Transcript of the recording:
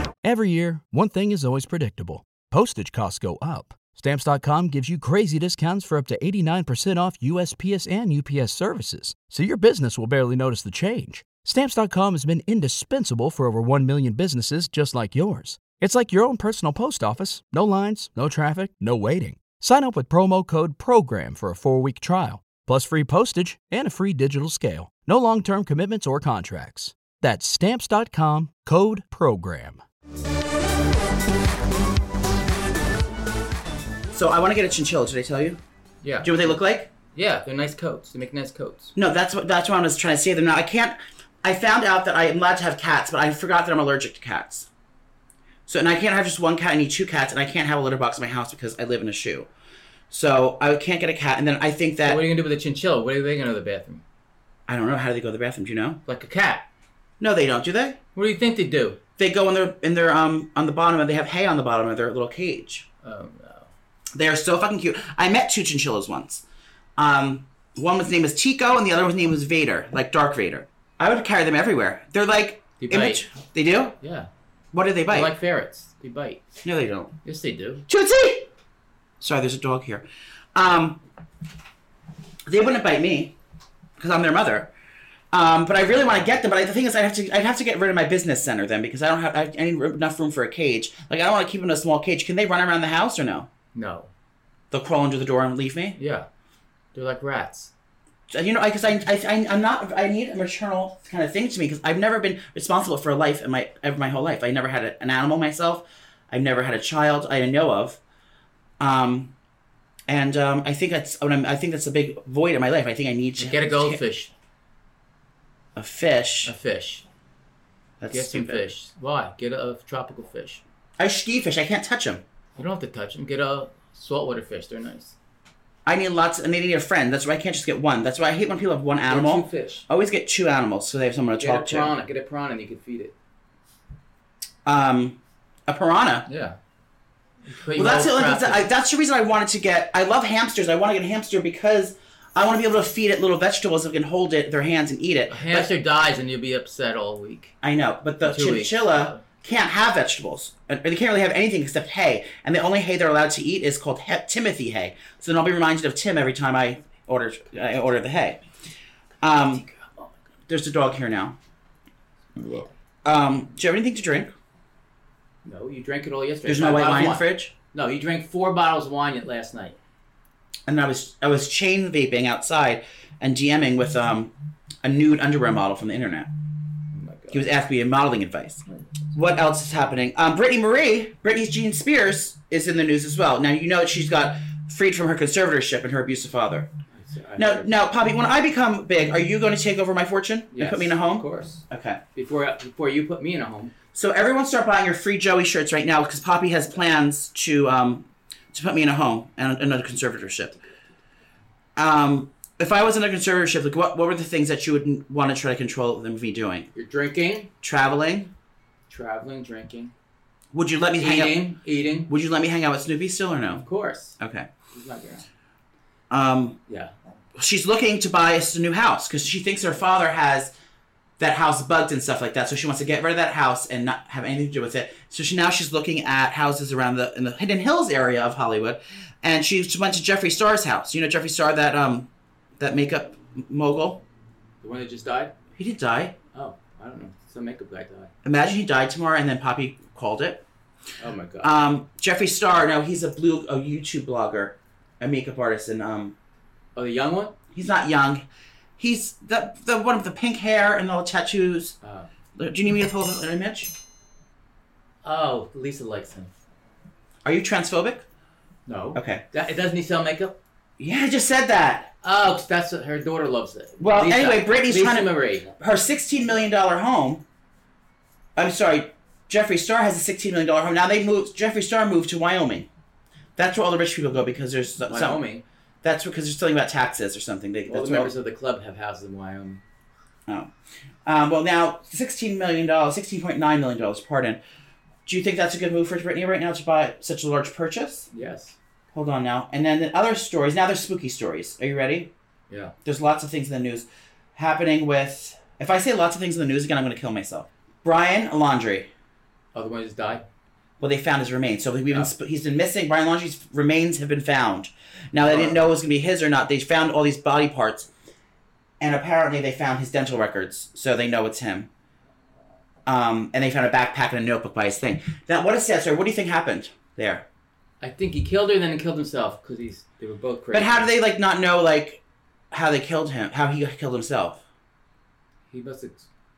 Every year, one thing is always predictable postage costs go up. Stamps.com gives you crazy discounts for up to 89% off USPS and UPS services, so your business will barely notice the change. Stamps.com has been indispensable for over 1 million businesses just like yours. It's like your own personal post office no lines, no traffic, no waiting. Sign up with promo code PROGRAM for a four week trial, plus free postage and a free digital scale. No long term commitments or contracts. That's Stamps.com code PROGRAM. So I want to get a chinchilla. Did I tell you? Yeah. Do you know what they look like? Yeah, they're nice coats. They make nice coats. No, that's what that's what I was trying to say them. Now I can't. I found out that I am allowed to have cats, but I forgot that I'm allergic to cats. So and I can't have just one cat. I need two cats, and I can't have a litter box in my house because I live in a shoe. So I can't get a cat, and then I think that what are you gonna do with a chinchilla? What are they gonna do to the bathroom? I don't know how do they go to the bathroom. Do you know? Like a cat. No, they don't. Do they? What do you think they do? They go in their in their um on the bottom, and they have hay on the bottom of their little cage. Oh no. They are so fucking cute. I met two chinchillas once. Um, one was name was Tico, and the other one's name was Vader, like Dark Vader. I would carry them everywhere. They're like They image. They do. Yeah. What do they bite? They're like ferrets. They bite. no, they don't. Yes, they do. Tootsie! Sorry, there's a dog here. Um, they wouldn't bite me because I'm their mother. Um, but I really want to get them. But I, the thing is, I have to. I'd have to get rid of my business center then because I don't have. I, I need enough room for a cage. Like I don't want to keep them in a small cage. Can they run around the house or no? No. They'll crawl under the door and leave me. Yeah. They're like rats. You know, because I, I, I, I'm not, I need a maternal kind of thing to me because I've never been responsible for a life in my, ever my whole life. I never had a, an animal myself. I've never had a child I know of. Um, and um, I think that's, what I'm, I think that's a big void in my life. I think I need to Get a goldfish. A fish. A fish. That's Get some fish. Why? Get a, a tropical fish. I ski fish. I can't touch them. You don't have to touch them. Get a saltwater fish. They're nice. I need lots, and they need a friend. That's why I can't just get one. That's why I hate when people have one animal. two fish. Always get two animals so they have someone to Get a talk to. piranha. Get a piranha and you can feed it. Um, A piranha. Yeah. Well, that's the only thing that I, that's the reason I wanted to get. I love hamsters. I want to get a hamster because I want to be able to feed it little vegetables that can hold it their hands and eat it. A hamster dies and you'll be upset all week. I know, but the Two weeks. Chinchilla can't have vegetables. And- Or they can't really have anything except hay. And the only hay they're allowed to eat is called he- Timothy hay. So then I'll be reminded of Tim every time I order I order the hay. Um, there's a dog here now. Um, do you have anything to drink? No, you drank it all yesterday. There's no Five white bottles wine in of the fridge. No, you drank four bottles of wine yet last night. And I was I was chain vaping outside and DMing with um a nude underwear model from the internet. He was asking me modeling advice. What else is happening? Um, Brittany Marie, Britney's Jean Spears, is in the news as well. Now you know that she's got freed from her conservatorship and her abusive father. Now, now, Poppy, when I become big, are you going to take over my fortune and put me in a home? Of course. Okay. Before before you put me in a home. So everyone start buying your free Joey shirts right now because Poppy has plans to um to put me in a home and another conservatorship. Um, if I was in a conservatorship, like what what were the things that you would want to try to control them me doing? You're drinking, Traveling. traveling, drinking, Would you let me hang out? eating, eating. Would you let me hang out with Snoopy still or no? Of course. Okay. He's not there. Um, Yeah. she's looking to buy us a new house because she thinks her father has that house bugged and stuff like that. So she wants to get rid of that house and not have anything to do with it. So she now she's looking at houses around the in the Hidden Hills area of Hollywood, and she went to Jeffree Star's house. You know Jeffree Star, that um, that makeup mogul. The one that just died? He did die. Oh, I don't know. Some makeup guy died. Imagine he died tomorrow, and then Poppy called it. Oh my god. Um, Jeffree Star. No, he's a blue a YouTube blogger, a makeup artist, and um, oh, the young one. he's not young. He's the the one with the pink hair and all the tattoos. Oh. Do you need me to pull up an image? Oh, Lisa likes him. Are you transphobic? No. Okay. That, doesn't he sell makeup? Yeah, I just said that. Oh, 'cause that's what her daughter loves it. Well, Lisa. anyway, Brittany's Lisa trying to Marie. her sixteen million dollar home. I'm sorry, Jeffree Star has a sixteen million dollar home. Now they moved. Jeffree Star moved to Wyoming. That's where all the rich people go because there's some- Wyoming. That's because there's something about taxes or something. They, All the members of the club have houses in Wyoming. Oh. Um, well, now sixteen million dollars, sixteen point nine million dollars. Pardon. Do you think that's a good move for Brittany right now to buy such a large purchase? Yes. Hold on now. And then the other stories. Now there's spooky stories. Are you ready? Yeah. There's lots of things in the news happening with. If I say lots of things in the news again, I'm going to kill myself. Brian Laundrie. The one just died? Well, they found his remains. So we've been, Oh. he's been missing. Brian Laundrie's remains have been found. Now they didn't know it was going to be his or not. They found all these body parts, and apparently they found his dental records, so they know it's him. Um, and they found a backpack and a notebook by his thing. Now, what is that, sir? What do you think happened there? I think he killed her, then he killed himself because he's they were both crazy. But how do they like not know like how they killed him? How he killed himself? He must have.